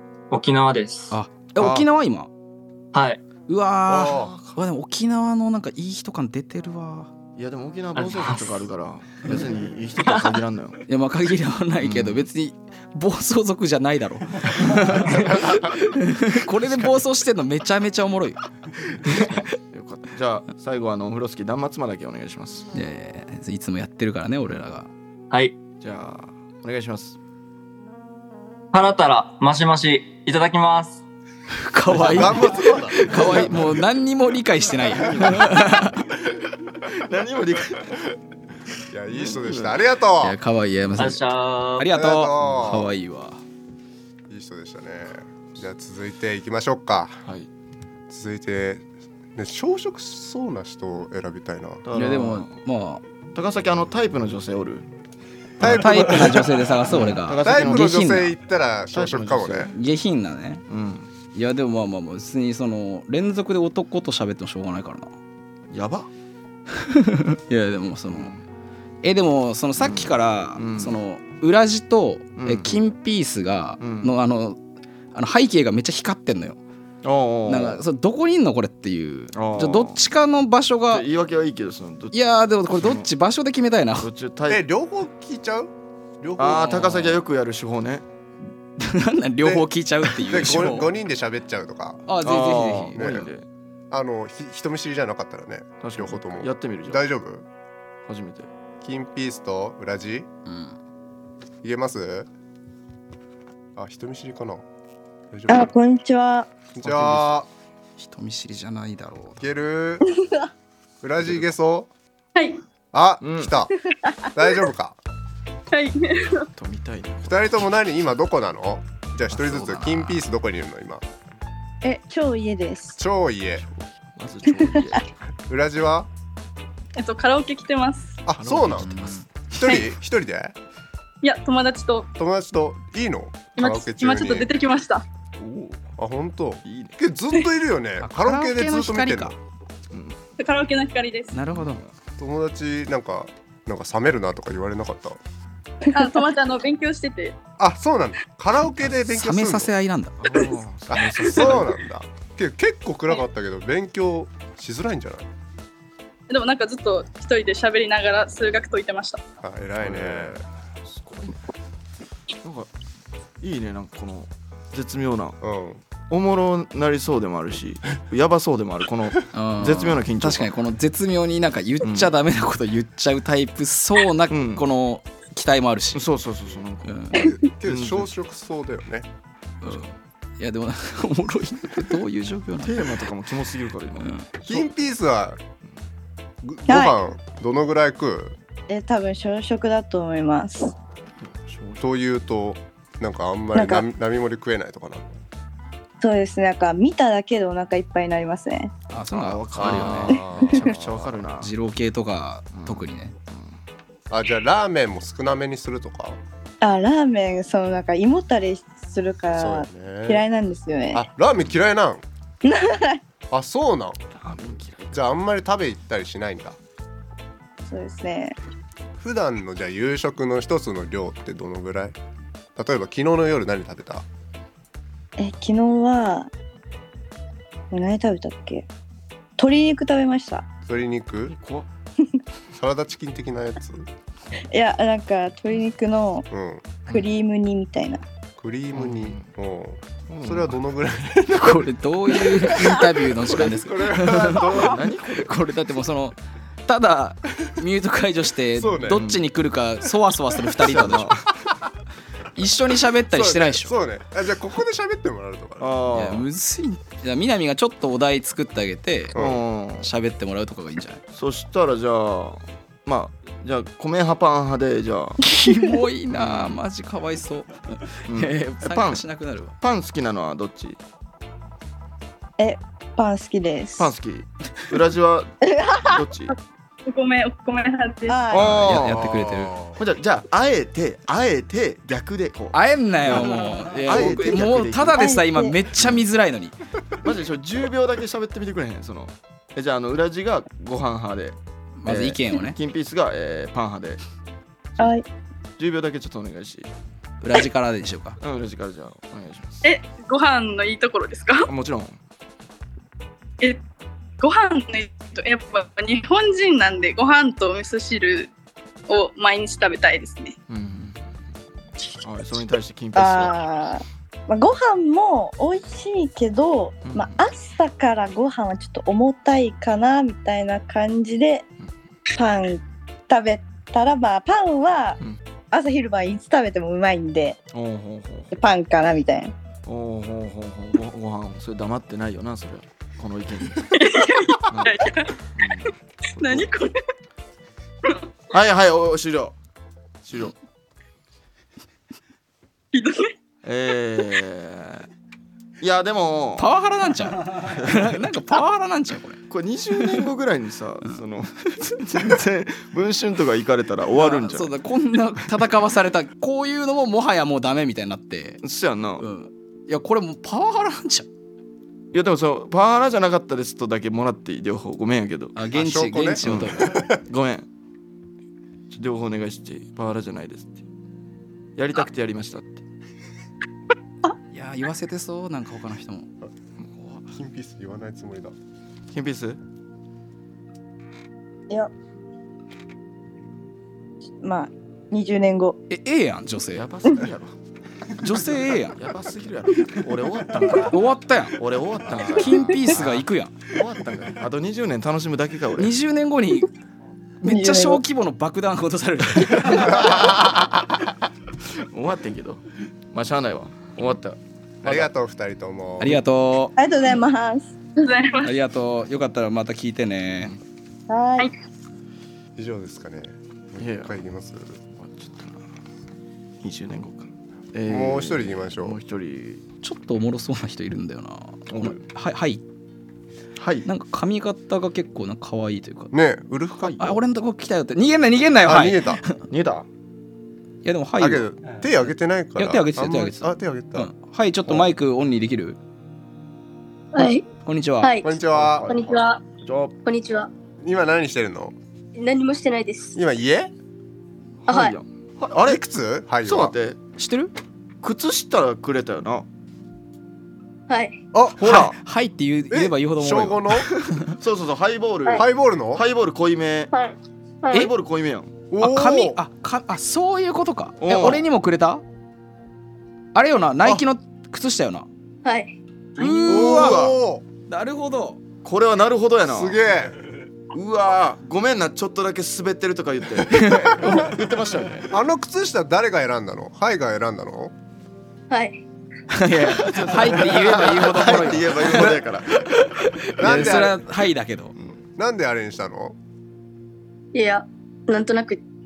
沖縄です。あはえあ沖縄今い。うわあーうわでも沖縄のなんかいい人感出てるわいやで も沖縄暴走族とかあるから別にいい人とは限らんのよいやまあ限りはないけど、うん別に暴走族じゃないだ ろこれで暴走してんのめちゃめちゃおもろいよよかったじゃあ最後あの風呂敷断末魔だけお願いしますいやいやいやいつもやってるからね俺らがはい。じゃあお願いしますタラタラ、マシマシ、いただきます。かわいい頑張ってそうだかわいいもう何にも理解してないよ何も理解いやいい人でしたありがといやかわいい山あさっしゃんーありがとうありがとうかわいいわういい人でしたねじゃあ続いていきましょうかはい続いてね小食そうな人を選びたいないやでもま高崎あのタイプの女性おるタあイプタイのプの女性で探す俺高がタイプの女下品な性行ったら小食かもタイね下品なねうんいやでもまあまあまあ別にその連続で男と喋ってもしょうがないからなやばいやでもそのえでもそのさっきから、うんその裏地と、うんえ金ピースが、うんのあのあの背景がめっちゃ光ってんのよおうおうなんかそれどこにいんのこれっていうじゃあーあどっちかの場所が言い訳はいいけどそのどっいやーでもこれどっち場所で決めたいな どっちタえイプ両方聞いちゃう両方ああ高崎はよくやる手法ねなんなん両方聞いちゃうっていでう手 5, 法人で喋っちゃうとかあぜひぜひぜあーぜねあのひ人見知りじゃなかったらね確か両に方ともやってみるじゃん大丈夫初めて金ピースと裏地ひ、うん言えますあ人見知りかな大丈あ、夫ここんにちは。んにちは人見知りじゃないだろいける裏地いけそうはい。あ、うん来た大丈夫かはい。と見たいな二 人とも何今どこなのじゃあ一人ずそうだつな金ピースどこにいるの今え、超家です。超家まずちょうどいい裏地はえっと、カラオケ来てます。あそうなの頼んできてます一人一人でいや、友達と、友達といいのカ今、ラオ今ケち中ょにっと出てきました。おおあ本当ういいねけどずっといるよねあカラオケでずっと見てるカラオケのの光カラオケの光ですう。なるほど友達なんかなんか冷めるなとか言われなかったあ、友達、あの、勉強してて。あそうなんだカラオケで勉強する冷のめさせ合いなんだあーあそうなんだけど結構暗かったけど勉強しづらいんじゃないでも、なんかずっと一人で喋りながら数学解いてました。あ偉いねすごいねなんかいいねなんかこの絶妙なうんおもろなりそうでもあるしやばそうでもあるこのうん絶妙な緊張感確かにこの絶妙になんか言っちゃダメなこと言っちゃうタイプそうなこうんの期待もあるし、そうそうそうそうなんかうんうんけど小食そうだよねいやでも なんかおもろいなどういう状況 なテーマとかもキモすぎるから今、の、うん金ピースはごごは飯どのぐらい食うえ、多分小食だと思います。というとなんかあんまりな並並盛り食えないとかなそうですね。なんか見ただけでお腹いっぱいになりますね。あそうなあのわかかるるよよねね めちゃくちゃわかるな二郎系とか特にね、あじゃあラーメンも少なめにするとかあ、ラーメン、そのなんか胃もたれするからそうよね嫌いなんですよね。あラーメン嫌 いなんあそうなんじゃああんまり食べ行ったりしないんだそうですね。普段のじゃあ夕食の一つの量ってどのぐらい例えば昨日の夜何食べたえ、昨日は、何食べたっけ鶏肉食べました。鶏肉怖っサラダチキン的なやつういや、なんか鶏肉のんクリーム煮みたいな。クリーム煮うんそれはどのぐらいこれどういうインタビューの時間ですかこれはどう何こ れこれだってもうそのただミュート解除してそうねどっちに来るかそわそわする2人だでしょ一緒に喋ったりしてないでしょそうねそうねあじゃあここで喋ってもらうとかいあやむずいんじゃあ南がちょっとお題作ってあげてうあうん喋ってもらうとかがいいんじゃないそしたらじゃあまあじゃあ米派パン派でじゃあキモいなあマジかわいそう、うんえー参パン加しなくなるわパン好きなのはどっちパン好きです。パン好き裏地はどっちお米、お米派です。ああーややってくれてるほんじゃじゃああえてあえて逆でこう会えんなよもういや会えて僕もうただでさえ今会えてめっちゃ見づらいのにマジでちょ10秒だけ喋ってみてくれへんそのえじゃああの裏地がご飯派でまず意見をね金ピースが、えーパン派ではい。 10秒だけちょっとお願いし裏地からでしょうかうん裏地からじゃあお願いしますえ、ご飯のいいところですかあもちろんえ、ご飯のいいと、やっぱ日本人 なんで、ご飯とお味噌汁を毎日食べたいですね。うんはい、それに対して金平あー、まあ、ご飯も美味しいけど、うんまあ、朝からご飯はちょっと重たいかなみたいな感じでうんパン食べたらまあパンはうん朝昼晩いつ食べてもうまいんでスおうほうほうパンかなみたいなおうほうほうほうごご飯それ黙ってないよなそれこの意見にやいやうん何これはいはいおお終了終了ひどいえー、いやでもパワハラなんちゃう なんかパワハラなんちゃうこれこれ20年後ぐらいにさその全然文春とか行かれたら終わるんじゃそなういだこんな戦わされたこういうのももはやもうダメみたいになってそやんな、ういんいやこれもうパワハラなんちゃうやでもそのパワハラじゃなかったですとだけもらっていい両方ごめんやけどあ現地、証拠ね現地を取るごめんちょ両方お願いしてパワハラじゃないですってやりたくてやりましたっていや言わせてそうなんか他の人も金ピース言わないつもりだキンピースいやまあ20年後えええやん女性やばすぎるやろ女性ええやんやばすぎるやろ俺終わったんか終わったやん俺終わったんか金ピースが行くやん終わったんかあと20年楽しむだけか俺20年後にめっちゃ小規模の爆弾が落とされる終わってんけどまあしゃあないわ終わったありがとう二人ともありがとありがとうございますございまうすありがとうよかったらまた聞いてねはい以上ですかねもういやい一や回言います終わっちゃったな20年後か、えーもう一人言いましょもうう一人ちょっとおもろそうな人いるんだよなおるはいはいはいなんか髪型が結構なんか可愛いというかねえウルフかあ俺のとこ来たよって逃げんな逃げんなよあは逃いいげた逃げたやでもはいだけど手挙げてないかいやら手挙げてたあんま手挙げてたあ手挙げてうたんはいちょっとマイクオンにできるはい、こんにちは、はいこん、にちはこんにちは、ちょこんにちは。今何してるの何もしてないです。今家あはいやんあれいくつはいちょっと待って知ってる靴下くれたよなはい、あほらはいはいって言う言えば言うほどおもろ小いわ五のそうそうそうハイボール、ハイボールのハイボール濃いめはい、はハイい、ボール濃いめやんおあー髪あかあそういうことかえおう俺にもくれたあれよなナイキの靴下よなはい。うおーわーなるほどこれはなるほどやなすげえうわーごめんなちょっとだけ滑ってるとか言って言ってましたよねあの靴下誰が選んだのハイが選んだのはい、 いやいやはいって言えば言うほどおも入ろいわって言えば言うほどや からなんいやでそあれれははいだけどなんであれにしたのいや、なんとなく、いや